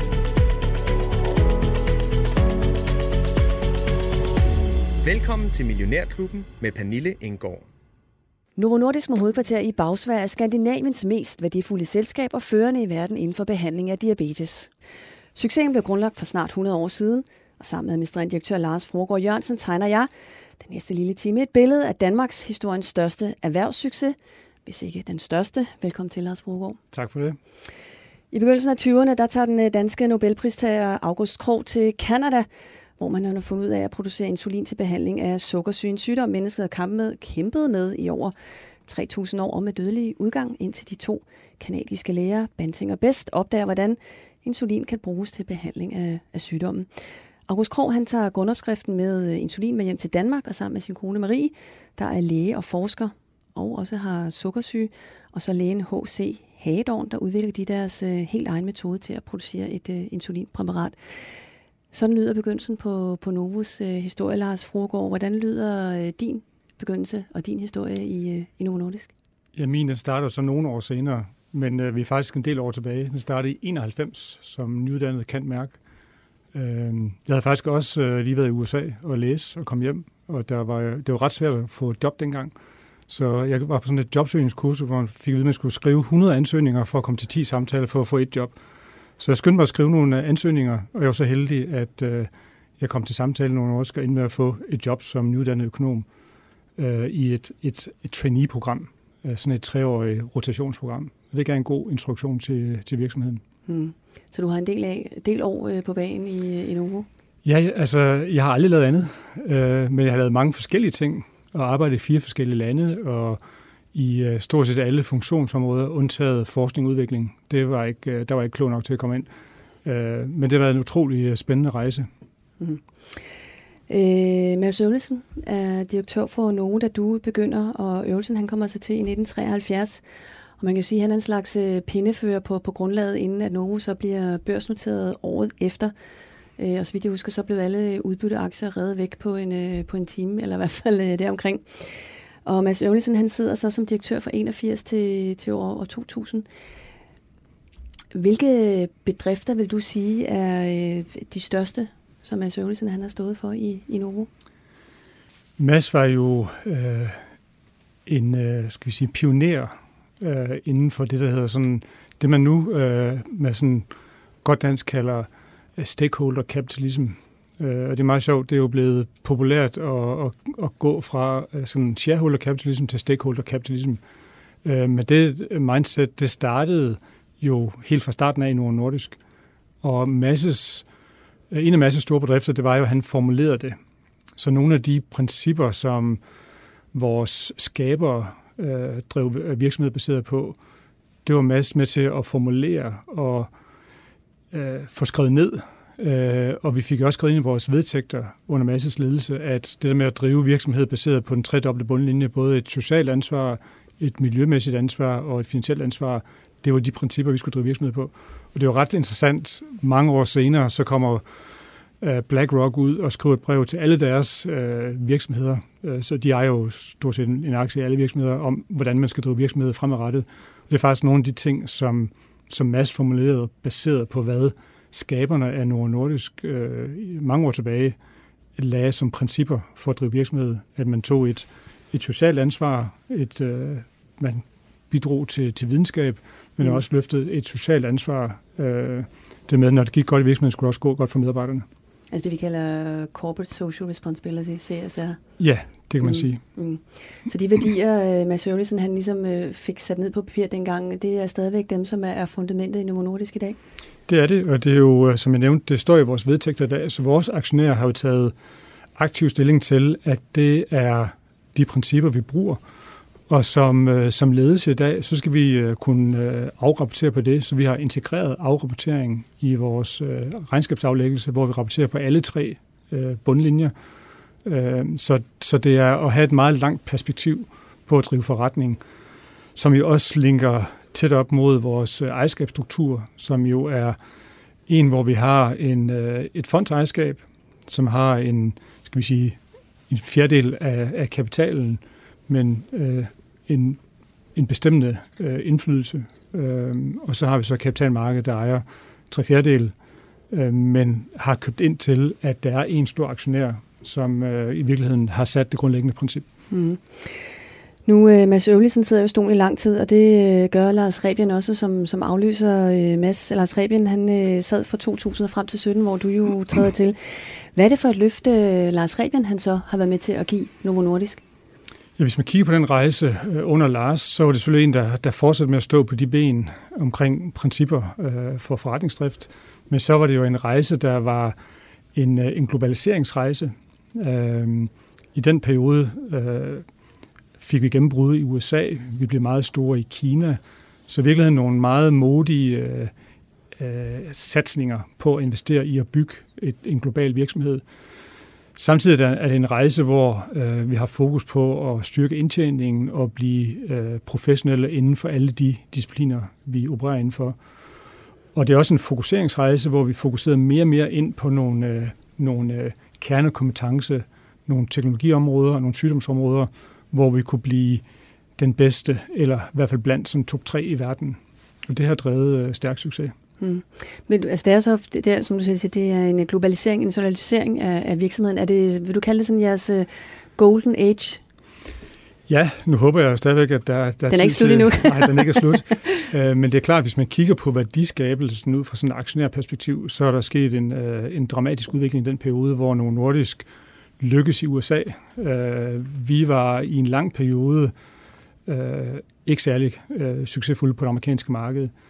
Velkommen til Millionærklubben med Pernille Engård. Novo Nordisk med hovedkvarter i Bagsvær er Skandinaviens mest værdifulde selskab og førende i verden inden for behandling af diabetes. Succesen blev grundlagt for snart 100 år siden, og sammen med administrerende direktør Lars Frogård Jørgensen tegner jeg den næste lille time et billede af Danmarks historiens største erhvervssucces, hvis ikke den største. Velkommen til, Lars Frogård. Tak for det. I begyndelsen af 20'erne, der tager den øh, danske Nobelpristager August Krog til Kanada, hvor man har fundet ud af at producere insulin til behandling af sukkersygen sygdom, mennesket har kæmpet med, kæmpet med i over 3.000 år med dødelig udgang, indtil de to kanadiske læger, Banting og Best, opdager, hvordan insulin kan bruges til behandling af, af sygdommen. August Krog han tager grundopskriften med øh, insulin med hjem til Danmark, og sammen med sin kone Marie, der er læge og forsker, og også har sukkersyge, og så lægen H.C. Hagedorn, der udvikler de deres øh, helt egen metode til at producere et øh, insulinpræparat. Sådan lyder begyndelsen på, på Novos øh, historie, Lars Frogård. Hvordan lyder øh, din begyndelse og din historie i, øh, i Novo Nordisk? Ja, min den starter så nogle år senere, men øh, vi er faktisk en del år tilbage. Den startede i 91 som nyuddannet kantmærk. mærke. Øh, jeg havde faktisk også øh, lige været i USA og læse og komme hjem, og der var, det var ret svært at få job dengang. Så jeg var på sådan et jobsøgningskurs, hvor man fik at vide, at man skulle skrive 100 ansøgninger for at komme til 10 samtaler for at få et job. Så jeg skyndte mig at skrive nogle øh, ansøgninger, og jeg var så heldig, at øh, jeg kom til samtale nogle år og med at få et job som nyuddannet økonom øh, i et, et, et trainee-program, øh, sådan et treårigt rotationsprogram. Og det gav en god instruktion til, til virksomheden. Hmm. Så du har en del, af, del år øh, på banen i, i Novo? Ja, altså, jeg har aldrig lavet andet, øh, men jeg har lavet mange forskellige ting, og arbejdet i fire forskellige lande, og i øh, stort set alle funktionsområder, undtaget forskning og udvikling. Det var ikke, øh, der var ikke klog nok til at komme ind. Øh, men det har været en utrolig øh, spændende rejse. Mm. Øh, Mads Øvelsen er direktør for Novo, da du begynder, og Øvelsen han kommer så til i 1973. Og man kan sige, at han er en slags øh, pindefører på, på grundlaget, inden at Novo så bliver børsnoteret året efter. Øh, og så vidt jeg husker, så blev alle øh, udbytteaktier reddet væk på en, øh, på en time, eller i hvert fald øh, deromkring. Og Mads Øvlesen, han sidder så som direktør fra 81 til, til år, år 2000. Hvilke bedrifter vil du sige er øh, de største, som Mads Øvlesen han har stået for i, i Novo? Mads var jo øh, en, øh, skal vi sige, pioner øh, inden for det, der hedder sådan, det man nu øh, med sådan godt dansk kalder øh, stakeholder capitalism. Øh, og det er meget sjovt, det er jo blevet populært at, at, at gå fra øh, sådan shareholder capitalism til stakeholder capitalism. Øh, men det mindset, det startede jo helt fra starten af i Nord Nordisk. Og masses, øh, en af masses store bedrifter, det var jo, at han formulerede det. Så nogle af de principper, som vores skabere øh, drev virksomhed baseret på, det var masser med til at formulere og øh, få skrevet ned. Øh, og vi fik også skrevet ind i vores vedtægter under masses ledelse, at det der med at drive virksomhed baseret på den tredobbelte bundlinje, både et socialt ansvar, et miljømæssigt ansvar og et finansielt ansvar, det var de principper, vi skulle drive virksomhed på. Og det var ret interessant. Mange år senere, så kommer BlackRock ud og skriver et brev til alle deres øh, virksomheder. Øh, så de ejer jo stort set en, en aktie i alle virksomheder om, hvordan man skal drive virksomhed fremadrettet. Det er faktisk nogle af de ting, som, som Mads formulerede, baseret på hvad skaberne af Nord Nordisk øh, mange år tilbage lagde som principper for at drive virksomhed, at man tog et, et socialt ansvar, et, øh, man bidrog til, til videnskab, men mm. også løftede et socialt ansvar. Øh, det med, når det gik godt i virksomheden, skulle det også gå godt for medarbejderne. Altså det, vi kalder Corporate Social Responsibility, CSR. Ja, det kan man mm. sige. Mm. Så de værdier, øh, Mads Jørgensen, han ligesom øh, fik sat ned på papir dengang, det er stadigvæk dem, som er fundamentet i Novo Nordisk i dag? Det er det, og det er jo, øh, som jeg nævnte, det står i vores vedtægter i dag, så vores aktionærer har jo taget aktiv stilling til, at det er de principper, vi bruger. Og som, øh, som ledelse i dag, så skal vi øh, kunne øh, afrapportere på det, så vi har integreret afrapportering i vores øh, regnskabsaflæggelse, hvor vi rapporterer på alle tre øh, bundlinjer. Øh, så, så det er at have et meget langt perspektiv på at drive forretning, som jo også linker tæt op mod vores øh, ejerskabsstruktur, som jo er en, hvor vi har en, øh, et fondsejerskab, som har en, skal vi sige, en fjerdedel af, af kapitalen, men øh, en, en bestemmende øh, indflydelse. Øh, og så har vi så kapitalmarkedet, der ejer tre fjerdedel, øh, men har købt ind til, at der er en stor aktionær, som øh, i virkeligheden har sat det grundlæggende princip. Mm. Nu, uh, Mads Øvlisen sidder jo stolen i lang tid, og det øh, gør Lars Rebien også, som, som aflyser uh, øh, Mads. Lars Rebien, han sad fra 2000 frem til 17, hvor du jo træder til. Hvad er det for et løfte, Lars Rebien, han så har været med til at give Novo Nordisk? Ja, hvis man kigger på den rejse øh, under Lars, så var det selvfølgelig en, der, der fortsatte med at stå på de ben omkring principper øh, for forretningsdrift. Men så var det jo en rejse, der var en, øh, en globaliseringsrejse. Øh, I den periode øh, fik vi gennembrud i USA, vi blev meget store i Kina, så i virkeligheden nogle meget modige øh, øh, satsninger på at investere i at bygge et, en global virksomhed. Samtidig er det en rejse, hvor øh, vi har fokus på at styrke indtjeningen og blive øh, professionelle inden for alle de discipliner, vi opererer inden for. Og det er også en fokuseringsrejse, hvor vi fokuserer mere og mere ind på nogle, øh, nogle øh, kernekompetence, nogle teknologiområder og nogle sygdomsområder, hvor vi kunne blive den bedste, eller i hvert fald blandt sådan top 3 i verden. Og det har drevet øh, stærk succes. Hmm. Men altså det er så, det er, som du siger, det er en globalisering, en internationalisering af, af virksomheden. Er det, vil du kalde det sådan jeres uh, golden age? Ja, nu håber jeg stadigvæk, at der, der den er ikke slut endnu. nej, den er ikke slut. uh, men det er klart, hvis man kigger på værdiskabelsen ud fra sådan et aktionærperspektiv, så er der sket en, uh, en dramatisk udvikling i den periode, hvor nogle nordisk lykkes i USA. Øh, vi var i en lang periode øh, ikke særlig øh, succesfulde på det amerikanske marked.